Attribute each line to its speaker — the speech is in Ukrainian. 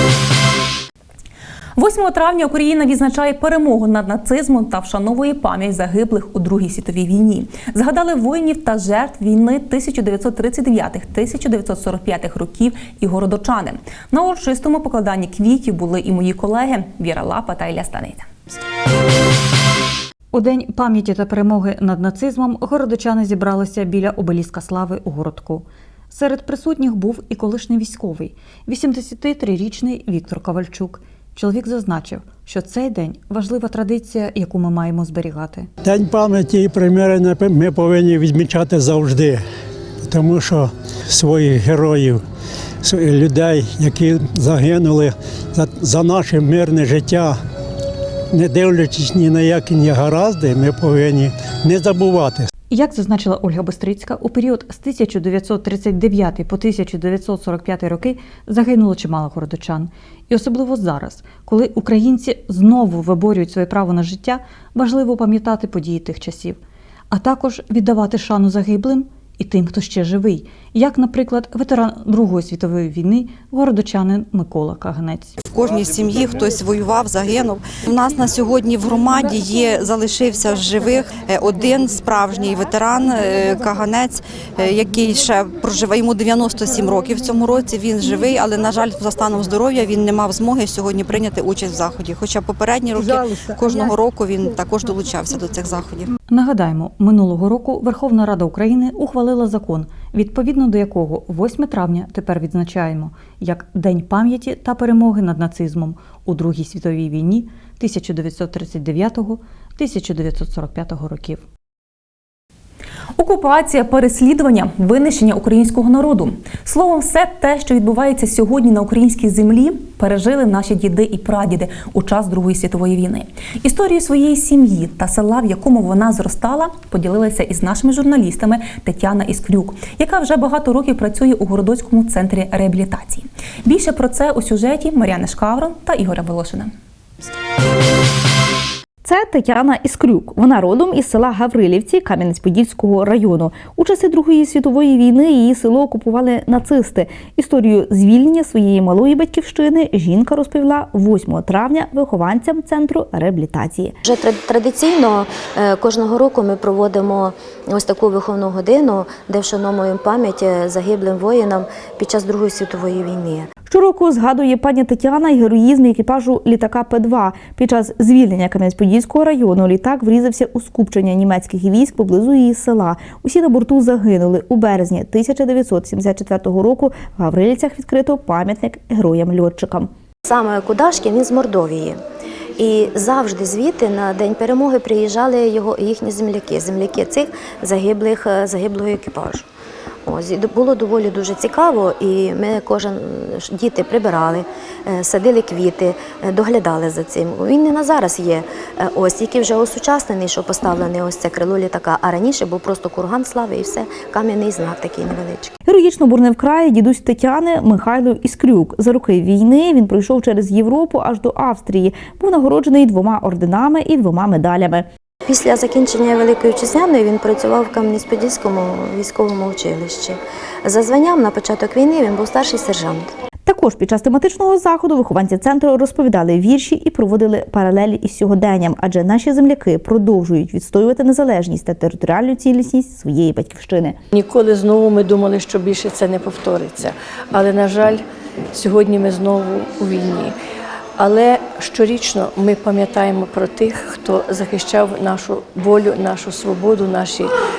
Speaker 1: 8 травня Україна відзначає перемогу над нацизмом та вшановує пам'ять загиблих у Другій світовій війні. Згадали воїнів та жертв війни 1939-1945 років і городочани. На урочистому покладанні квітів були і мої колеги Віра Лапа та Ілля Станиця.
Speaker 2: У день пам'яті та перемоги над нацизмом городочани зібралися біля обеліска слави у городку. Серед присутніх був і колишній військовий, 83-річний Віктор Ковальчук. Чоловік зазначив, що цей день важлива традиція, яку ми маємо зберігати.
Speaker 3: День пам'яті і примирення ми повинні відмічати завжди, тому що своїх героїв, людей, які загинули за, за наше мирне життя, не дивлячись ні на які негаразди, ми повинні не забувати.
Speaker 2: Як зазначила Ольга Бестрицька, у період з 1939 по 1945 роки загинуло чимало городочан. І особливо зараз, коли українці знову виборюють своє право на життя, важливо пам'ятати події тих часів, а також віддавати шану загиблим і тим, хто ще живий, як, наприклад, ветеран Другої світової війни, городочанин Микола Каганець.
Speaker 4: В кожній сім'ї хтось воював, загинув. У нас на сьогодні в громаді є залишився з живих е, один справжній ветеран е, Каганець, е, який ще проживає йому 97 років в цьому році. Він живий, але на жаль, за станом здоров'я він не мав змоги сьогодні прийняти участь в заході. Хоча попередні роки кожного року він також долучався до цих заходів.
Speaker 2: Нагадаємо, минулого року Верховна Рада України ухвалила закон, відповідно до якого 8 травня тепер відзначаємо як День пам'яті та перемоги над нацизмом у Другій світовій війні 1939-1945 років.
Speaker 1: Окупація, переслідування, винищення українського народу. Словом, все те, що відбувається сьогодні на українській землі, пережили наші діди і прадіди у час Другої світової війни. Історію своєї сім'ї та села, в якому вона зростала, поділилася із нашими журналістами Тетяна Іскрюк, яка вже багато років працює у городоцькому центрі реабілітації. Більше про це у сюжеті Мар'яни Шкаврон та Ігоря Волошина.
Speaker 5: Це Тетяна Іскрюк. Вона родом із села Гаврилівці Кам'янець-Подільського району. У часи Другої світової війни її село окупували нацисти. Історію звільнення своєї малої батьківщини жінка розповіла 8 травня вихованцям центру реабілітації.
Speaker 6: Вже традиційно е, кожного року ми проводимо ось таку виховну годину, де вшановуємо пам'ять е, загиблим воїнам під час Другої світової війни.
Speaker 5: Щороку згадує пані Тетяна й героїзм екіпажу літака П-2. Під час звільнення Кам'янець-Подільського району літак врізався у скупчення німецьких військ поблизу її села. Усі на борту загинули. У березні 1974 року в Гаврилівцях відкрито пам'ятник героям-льотчикам.
Speaker 6: Саме Кудашкін він з Мордовії. І завжди звідти на день перемоги приїжджали його їхні земляки, земляки цих загиблих е, загиблого екіпажу. Ось було доволі дуже цікаво, і ми кожен діти прибирали, е, садили квіти, е, доглядали за цим. Він не на зараз є. е, Ось тільки вже осучаснений, що поставлений ось це крило літака. А раніше був просто курган слави і все, кам'яний знак такий невеличкий.
Speaker 5: Героїчно бурне вкрай дідусь Тетяни Михайло Іскрюк. За роки війни він пройшов через Європу аж до Австрії. Був нагороджений двома орденами і двома медалями.
Speaker 6: Після закінчення Великої Вітчизняної він працював в Кам'янець-Подільському військовому училищі. За званням на початок війни він був старший сержант.
Speaker 5: Також під час тематичного заходу вихованці центру розповідали вірші і проводили паралелі із сьогоденням, адже наші земляки продовжують відстоювати незалежність та територіальну цілісність своєї батьківщини.
Speaker 7: Ніколи знову ми думали, що більше це не повториться. Але, на жаль, сьогодні ми знову у війні. Але щорічно ми пам'ятаємо про тих, хто захищав нашу волю, нашу свободу, наші